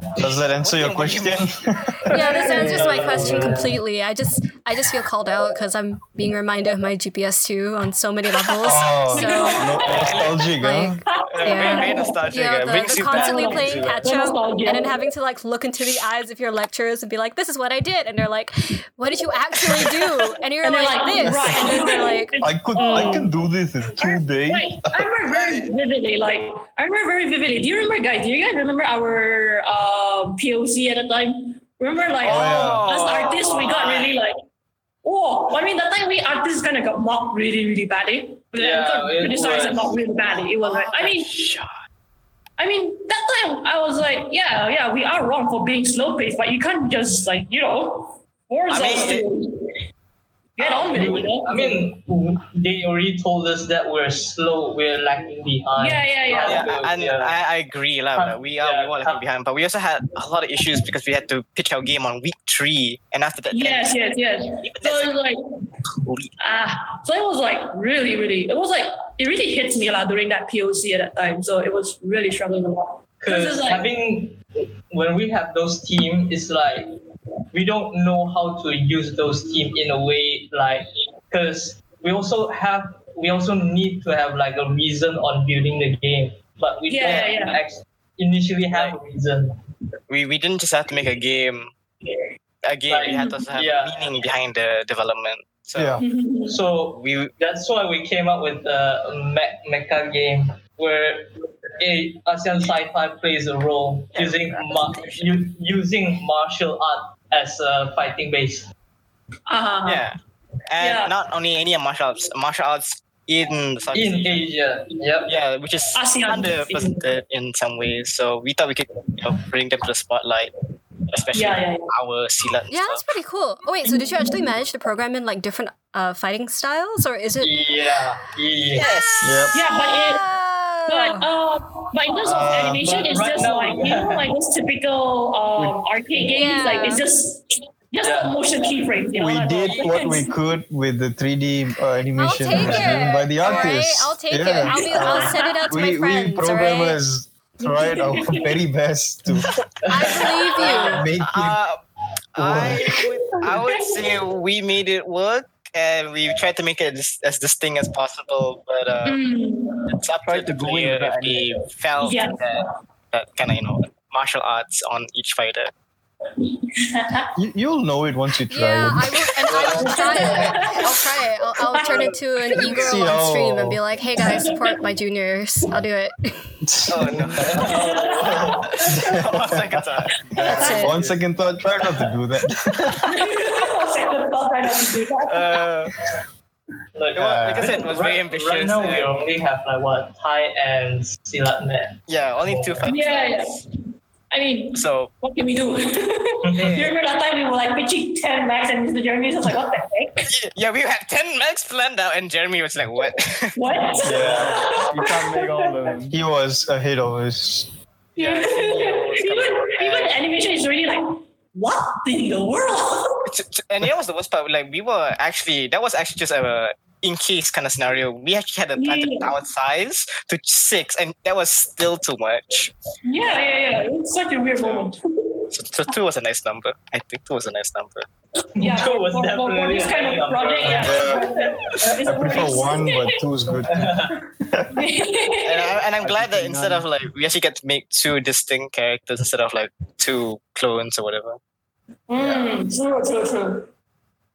Does that answer your What do you question? Yeah, this answers my question completely. I just I just feel called out because I'm being reminded of my GPS two on so many levels. Oh, So no- nostalgic, huh? like yeah. Yeah. very nostalgic. you know, uh, the, brings the you back. constantly Brings you playing back. catch up Nostalgia. and then having to like look into the eyes of your lecturers and be like, This is what I did and they're like, What did you actually do? And you're And they're like, like, this right. and then they're like I could I can do this in two days. Oh. Wait, I remember very vividly. Like I remember very vividly. Do you remember, guys? Do you guys remember our um, POC at the time? Remember, like Oh, yeah. as artists, we got really like. Oh, I mean, that time we artists kind of got mocked really, really badly. Yeah, got it criticized and was. mocked really badly. It was like, I mean, I mean, that time I was like, yeah, yeah, we are wrong for being slow paced, but you can't just like, you know, force I mean, us to get on with it. You know? I mean, they already told us that we're slow, we're lacking behind. yeah, yeah, yeah. Yeah, Yeah. and I, I agree, lah. Huh. like, we are we Yeah, were huh. left behind, but we also had a lot of issues because we had to pitch our game on week three, and after that, Yes, yes, yes. So that's it was like complete- ah, so it was like really, really. It was like it really hits me a lot during that POC at that time. So it was really struggling a lot. Because Because, like- having when we have those team, it's like we don't know how to use those team in a way like because we also have we also need to have like a reason on building the game, but we Yeah, don't yeah, yeah. act- initially have a reason. we we didn't just have to make a game. A game we had to also have Yeah. meaning behind the development. So Yeah. So we Uh-huh. that's why we came up with the me- mecha game where a ASEAN sci-fi plays a role using ma- u- using martial art as a fighting base. Uh, yeah, and Yeah. not only any martial arts, martial arts in Southeast In Asia. Asia, yep. Yeah, which is ASEAN. underrepresented in some ways. So we thought we could you know, bring them to the spotlight, especially Yeah, yeah, our silat. and Yeah, that's stuff. pretty cool. Oh wait, so did you actually manage to program in like different uh, fighting styles or is it Yeah, yeah. yes. Yep. yeah, but it. But Oh. uh, but in terms of Uh, animation, but it's right just now- like you know, like those typical um, arcade games. Yeah. Like it's just just Yeah. the motion keyframes. You know, We like, did what we could with the 3D uh, animation that was given by the All right, artists. I'll take Yeah. it. I'll, be, I'll send it out to my we, friends. we all right? programmers tried our very best to I believe you. make it. Uh, I would, I would say we made it work. And we tried to make it as, as distinct as possible, but uh, Mm, it's up Tried to to the go in player with if they felt Yeah. that, that kind of you know martial arts on each fighter. You, you'll know it once you try Yeah, I it. will, and I will try it. I'll try it. I'll, I'll turn into an e-girl on stream and be like, "Hey guys, support my juniors. I'll do it." Oh no! One second time. That's it. One second thought, try not to do that. second thought, I don't do that. Uh, Look, uh, it was, like I said, it was very right, ambitious. Right now, we and- only have like what Thai and Silat Net. Yeah, only two fights. Yeah, yeah. I mean, So what can we do? you remember that time we were like pitching 10 max and Mr. Jeremy was like, what the heck? yeah, we had ten max planned out, and Jeremy was like, "What?" What? Yeah. You can't make all of them. He was ahead of us. Yeah, even, even animation is really like, what in the world? T- t- and you know what's the worst part? Like we were actually that was actually just a in case kind of scenario. We actually had to plan to Yeah. our size to six, and that was still too much. yeah, yeah, yeah. It's such a weird moment. So, so two was a nice number. I think two was a nice number. Yeah, Two was for, for- for definitely this kind a of project, yeah. It's I a prefer weird- one, but two is good. And, I, and I'm glad that think instead of like we actually get to make two distinct characters instead of like two clones or whatever. Mm, true, true, true.